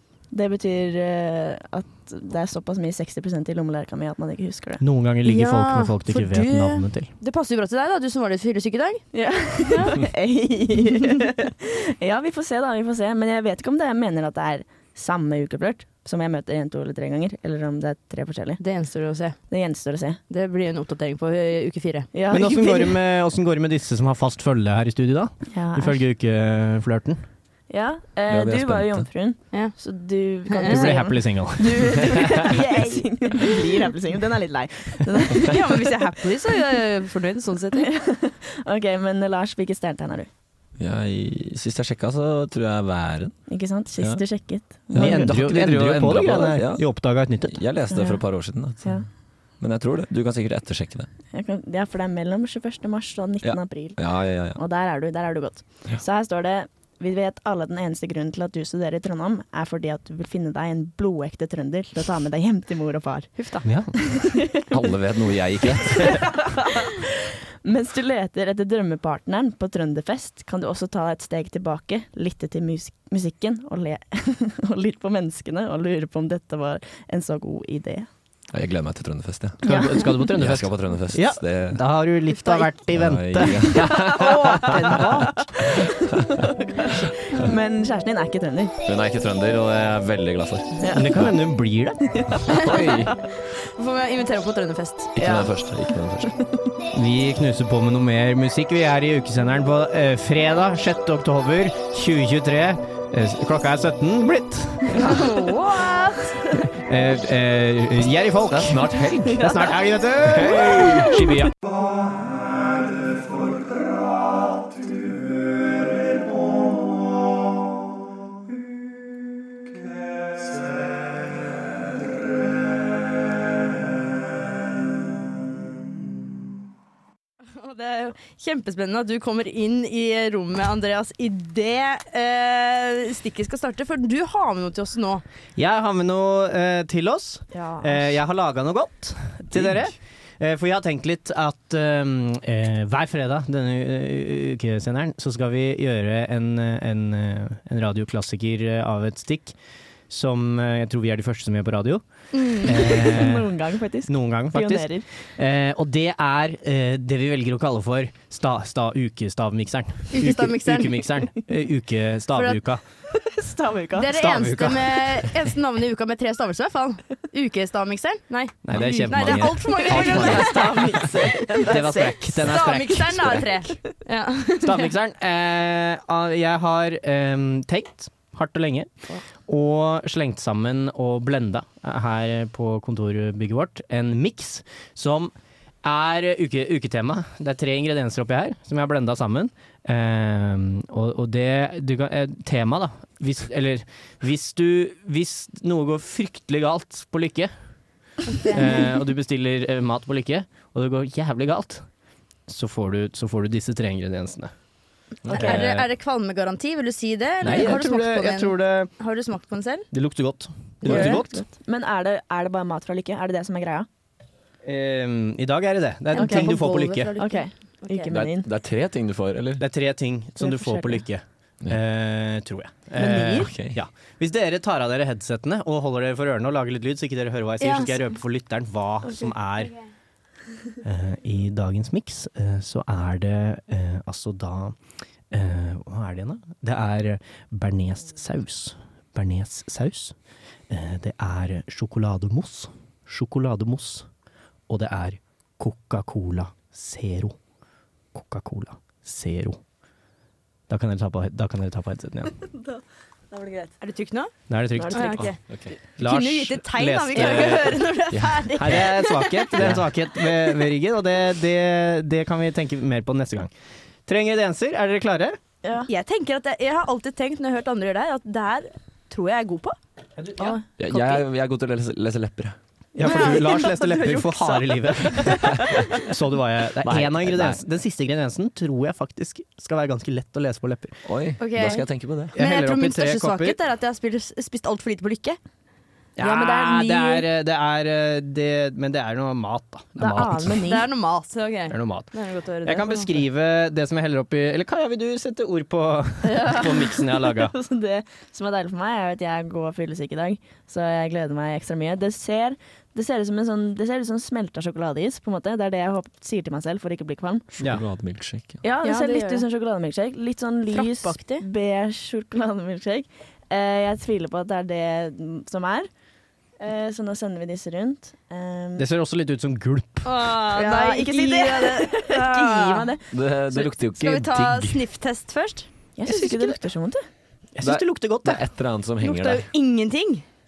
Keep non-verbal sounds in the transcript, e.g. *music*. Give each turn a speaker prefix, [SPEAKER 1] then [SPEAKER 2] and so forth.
[SPEAKER 1] Det betyr eh, at det er såpass mye 60 i lommelerka mi at man ikke husker det.
[SPEAKER 2] Noen ganger ligger
[SPEAKER 3] Ja,
[SPEAKER 2] folk med folk du ikke
[SPEAKER 3] for
[SPEAKER 2] vet
[SPEAKER 3] det-
[SPEAKER 2] navnet til.
[SPEAKER 3] Det passer jo bra til deg, da, du som var litt fyllesyk i dag. *laughs*
[SPEAKER 1] Ja. ja, vi får se da, vi får se. Men jeg vet ikke om det jeg mener at det er samme ukeflørt som jeg møter en, to eller tre ganger, eller om det er tre forskjellige.
[SPEAKER 3] Det gjenstår å se.
[SPEAKER 1] Det gjenstår å se.
[SPEAKER 3] Det blir en oppdatering på øh, uke fire.
[SPEAKER 1] Ja,
[SPEAKER 2] Men
[SPEAKER 1] ikke
[SPEAKER 2] åssen går,
[SPEAKER 1] *laughs*
[SPEAKER 2] det
[SPEAKER 1] fire.
[SPEAKER 2] med- hvordan går det med disse som har fast følge her i studio, da?
[SPEAKER 1] Ja,
[SPEAKER 2] Ifølge ukeflørten.
[SPEAKER 1] Ja, eh,
[SPEAKER 2] Ja, vi
[SPEAKER 1] du
[SPEAKER 2] er
[SPEAKER 1] var jo
[SPEAKER 2] spente.
[SPEAKER 1] jomfruen, så du kan
[SPEAKER 2] Du
[SPEAKER 1] jo
[SPEAKER 2] blir
[SPEAKER 1] si-
[SPEAKER 2] happily single.
[SPEAKER 1] Du,
[SPEAKER 3] *laughs*
[SPEAKER 1] du, Yay! du blir happily single. Den er litt lei. Den er-
[SPEAKER 3] *laughs* Ja, men hvis jeg er happy, så er jeg fornøyd sånn sett.
[SPEAKER 1] *laughs* OK, men Lars, hvilket stjernetegn er du?
[SPEAKER 4] Jeg, sist jeg sjekka, så tror jeg væren.
[SPEAKER 1] Ikke sant? Sist
[SPEAKER 4] Ja.
[SPEAKER 1] du sjekket.
[SPEAKER 2] Vi endrer jo,
[SPEAKER 4] Vi
[SPEAKER 2] vi
[SPEAKER 4] driver
[SPEAKER 2] endrer jo
[SPEAKER 4] og
[SPEAKER 2] på det.
[SPEAKER 4] endrer på det,
[SPEAKER 2] greiene her.
[SPEAKER 4] ja.
[SPEAKER 2] Vi oppdaga et nytt et.
[SPEAKER 4] Jeg leste det for et par år siden, da.
[SPEAKER 1] Ja.
[SPEAKER 4] men jeg tror det. Du kan sikkert ettersjekke det.
[SPEAKER 1] Jeg kan, ja, for det er mellom 21. mars og 19. april.
[SPEAKER 4] Ja, ja, ja, ja.
[SPEAKER 1] Og der er du, der er du godt. Så her står det Vi vet alle at den eneste grunnen til at du studerer i Trondheim, er fordi at du vil finne deg en blodekte trønder til å ta med deg hjem til mor og far. Huff da.
[SPEAKER 4] Ja. Alle vet noe jeg ikke vet.
[SPEAKER 1] Mens du leter etter drømmepartneren på trønderfest, kan du også ta et steg tilbake, lytte til mus musikken og le *laughs* og lytte på menneskene og lure på om dette var en så god idé.
[SPEAKER 4] Ja, Jeg gleder meg til Trønderfest, jeg.
[SPEAKER 2] Skal du- skal du på Trønderfest?
[SPEAKER 4] Jeg skal på Trønderfest.
[SPEAKER 2] Ja,
[SPEAKER 4] Det
[SPEAKER 2] Da har du litt av hvert i vente. *laughs*
[SPEAKER 4] Ja, *laughs*
[SPEAKER 1] Åpenbart! Men kjæresten din er ikke trønder.
[SPEAKER 4] Hun er ikke trønder, og det er jeg veldig glad for.
[SPEAKER 1] Ja. Men det kan
[SPEAKER 2] hende hun blir det.
[SPEAKER 3] Får vi invitere opp på Trønderfest.
[SPEAKER 4] Ikke med den første. Ikke med den første.
[SPEAKER 2] *laughs* Vi knuser på med noe mer musikk. Vi er i ukesenderen på eh, fredag 6. oktober 2023. Eh, klokka er 17 blitt.
[SPEAKER 5] What?
[SPEAKER 2] Eh, eh, Gjerrig folk. Det er snart helg. Det er snart helg, vet du. I bya.
[SPEAKER 5] Ukesenderen.
[SPEAKER 3] Kjempespennende at du kommer inn i rommet, Andreas, idet eh, stikket skal starte. For du har med noe til oss nå.
[SPEAKER 2] Jeg har med noe eh, til oss. Eh, jeg har laga noe godt til dere. Eh, for jeg har tenkt litt at ehm, eh, hver fredag denne eh, ukesenderen så skal vi gjøre en, eh, en, eh, en radioklassiker eh, av et stikk. Som eh, jeg tror vi er de første som gjør på radio. Eh,
[SPEAKER 1] Mm. *laughs* Noen gang, faktisk.
[SPEAKER 2] Noen gang, faktisk.
[SPEAKER 1] Pionerer.
[SPEAKER 2] Eh, og det er eh, det vi velger å kalle for sta, sta, ukestavmikseren.
[SPEAKER 3] Ukestavmikseren.
[SPEAKER 2] Uke-
[SPEAKER 1] *laughs*
[SPEAKER 2] Ukemikseren. Eh, Ukestavuka.
[SPEAKER 1] Stavuka.
[SPEAKER 3] Det er det
[SPEAKER 2] Stavuka.
[SPEAKER 3] eneste, med, eneste navnet i uka med tre stavelser, i hvert fall. Ukestamikseren? Nei.
[SPEAKER 2] Nei, det er
[SPEAKER 3] Nei,
[SPEAKER 2] kjempemange.
[SPEAKER 3] det er altfor mange.
[SPEAKER 2] Altfor mange. Det var sprekk. Den er sprekk.
[SPEAKER 3] Stavmikseren da, er tre. Ja.
[SPEAKER 2] Stavmikseren. Eh, ah, jeg har eh, tenkt hardt og lenge, og slengt sammen og blenda eh, her på kontorbygget vårt en miks som er uke, uketema. Det er tre ingredienser oppi her som jeg har blenda sammen. Eh, og, og det du kan, eh, Tema, da. Hvis, eller hvis du Hvis noe går fryktelig galt på
[SPEAKER 3] *laughs*
[SPEAKER 2] Lykke, eh, og du bestiller eh, mat på Lykke, og det går jævlig galt, så får du, så får du disse tre ingrediensene.
[SPEAKER 3] Er, det, er det kvalmegaranti? Vil du si det? eller
[SPEAKER 2] Nei, jeg
[SPEAKER 3] har du
[SPEAKER 2] tror
[SPEAKER 3] smakt
[SPEAKER 2] det-
[SPEAKER 3] på
[SPEAKER 2] jeg
[SPEAKER 3] den?
[SPEAKER 2] tror det-
[SPEAKER 3] Har du smakt på den selv?
[SPEAKER 2] Det lukter godt.
[SPEAKER 1] Gjør
[SPEAKER 2] Det lukter
[SPEAKER 1] det?
[SPEAKER 2] godt.
[SPEAKER 1] Men er det, er det bare mat fra Lykke? Er det det som er greia?
[SPEAKER 2] Ehm, I dag er det det. Det er
[SPEAKER 1] Ok.
[SPEAKER 2] ting du får på Lykke.
[SPEAKER 1] Ok,
[SPEAKER 2] *laughs*
[SPEAKER 1] Ukemenyen.
[SPEAKER 2] det er tre ting du får, eller? Det er tre ting som
[SPEAKER 1] Tre
[SPEAKER 2] du får på
[SPEAKER 1] forskjellige.
[SPEAKER 2] Lykke. Eh, tror jeg.
[SPEAKER 1] Menyer?
[SPEAKER 2] Eh, ja. Hvis dere tar av dere headsettene og holder dere for ørene og lager litt lyd, så ikke dere hører hva jeg sier,
[SPEAKER 3] Ja.
[SPEAKER 2] så skal jeg røpe for lytteren hva
[SPEAKER 3] Ok.
[SPEAKER 2] som er Eh, I dagens miks eh, så er det eh, altså da eh, Hva er det igjen, da? Det er eh, bearnéssaus. Bearnéssaus. Eh, det er sjokolademousse. Sjokolademousse. Og det er Coca-Cola Zero. Coca-Cola Zero. Da kan dere ta på, da kan dere ta på headseten igjen.
[SPEAKER 1] Da, var det greit.
[SPEAKER 3] Er det trygt nå?
[SPEAKER 2] Nå er det trygt.
[SPEAKER 3] Nå er det trygt.
[SPEAKER 2] Ah, ok.
[SPEAKER 3] Kunne du gitt et tegn, da? Vi klarer ikke å høre når du er
[SPEAKER 2] Ja.
[SPEAKER 3] ferdig.
[SPEAKER 2] Nei, det er en svakhet, det er en svakhet ved, ved riggen, og det, det, det kan vi tenke mer på neste gang. Tre ingredienser, er dere klare?
[SPEAKER 3] Jeg tenker at jeg, jeg har alltid tenkt når jeg har hørt andre gjøre det, her, at der tror jeg jeg er god på. Å,
[SPEAKER 4] Jeg, jeg, jeg er god til å lese, lese lepper.
[SPEAKER 2] Ja, for du, Lars *laughs*
[SPEAKER 3] *laughs*
[SPEAKER 2] leste lepper for harde livet.
[SPEAKER 4] *laughs*
[SPEAKER 2] *laughs* Så du hva jeg Det
[SPEAKER 4] Nei,
[SPEAKER 2] er en av
[SPEAKER 4] nei.
[SPEAKER 2] ingrediensene. Den siste ingrediensen tror jeg faktisk skal være ganske lett å lese på lepper. Oi,
[SPEAKER 3] Ok. da skal jeg
[SPEAKER 4] tenke på det.
[SPEAKER 3] Men jeg tror min største svakhet er at jeg har spist, spist altfor lite på lykke.
[SPEAKER 2] Ja,
[SPEAKER 3] Ja, men det er ny-
[SPEAKER 2] det er, eh, det er, det, men det er noe mat, da.
[SPEAKER 3] Det er
[SPEAKER 2] mat.
[SPEAKER 3] annen meny. Det er noe mat. Ah, så ok.
[SPEAKER 2] Det er noe mat.
[SPEAKER 3] Det er godt å høre det.
[SPEAKER 2] Jeg kan beskrive det som jeg heller oppi Eller Kaja, vil du sette ord på, *laughs* på miksen Sånn jeg har laga?
[SPEAKER 1] *laughs* Så det som er deilig for meg, er at jeg går fyllesyk i dag, så jeg gleder meg ekstra mye. Det ser, det ser ut som en sånn, det ser ut som smelta sjokoladeis, på en måte. Det er det jeg håper, sier til meg selv for ikke å bli kvalm.
[SPEAKER 4] Sjokolademilkshake.
[SPEAKER 1] Ja, det
[SPEAKER 3] Ja,
[SPEAKER 1] ser
[SPEAKER 3] det
[SPEAKER 1] litt
[SPEAKER 3] gjør
[SPEAKER 1] ut som sjokolademilkshake. Litt sånn lys, beige sjokolademilkshake. Eh, jeg tviler på at det er det som er, eh, så nå sender vi disse rundt. Eh,
[SPEAKER 2] Det ser også litt ut som gulp.
[SPEAKER 1] ja,
[SPEAKER 3] nei,
[SPEAKER 1] ikke
[SPEAKER 3] ikke
[SPEAKER 1] si
[SPEAKER 3] gi
[SPEAKER 1] det!
[SPEAKER 3] meg det. *laughs*
[SPEAKER 1] ikke gi meg det.
[SPEAKER 4] Det, det lukter jo
[SPEAKER 3] Skal
[SPEAKER 4] ikke
[SPEAKER 3] vi ta
[SPEAKER 4] digg.
[SPEAKER 3] *laughs* snifftest først?
[SPEAKER 1] Jeg syns ikke det lukter så vondt,
[SPEAKER 2] Jeg syns det lukter godt,
[SPEAKER 4] Det er et eller annet som henger
[SPEAKER 3] Lukter
[SPEAKER 4] der.
[SPEAKER 3] jo ingenting.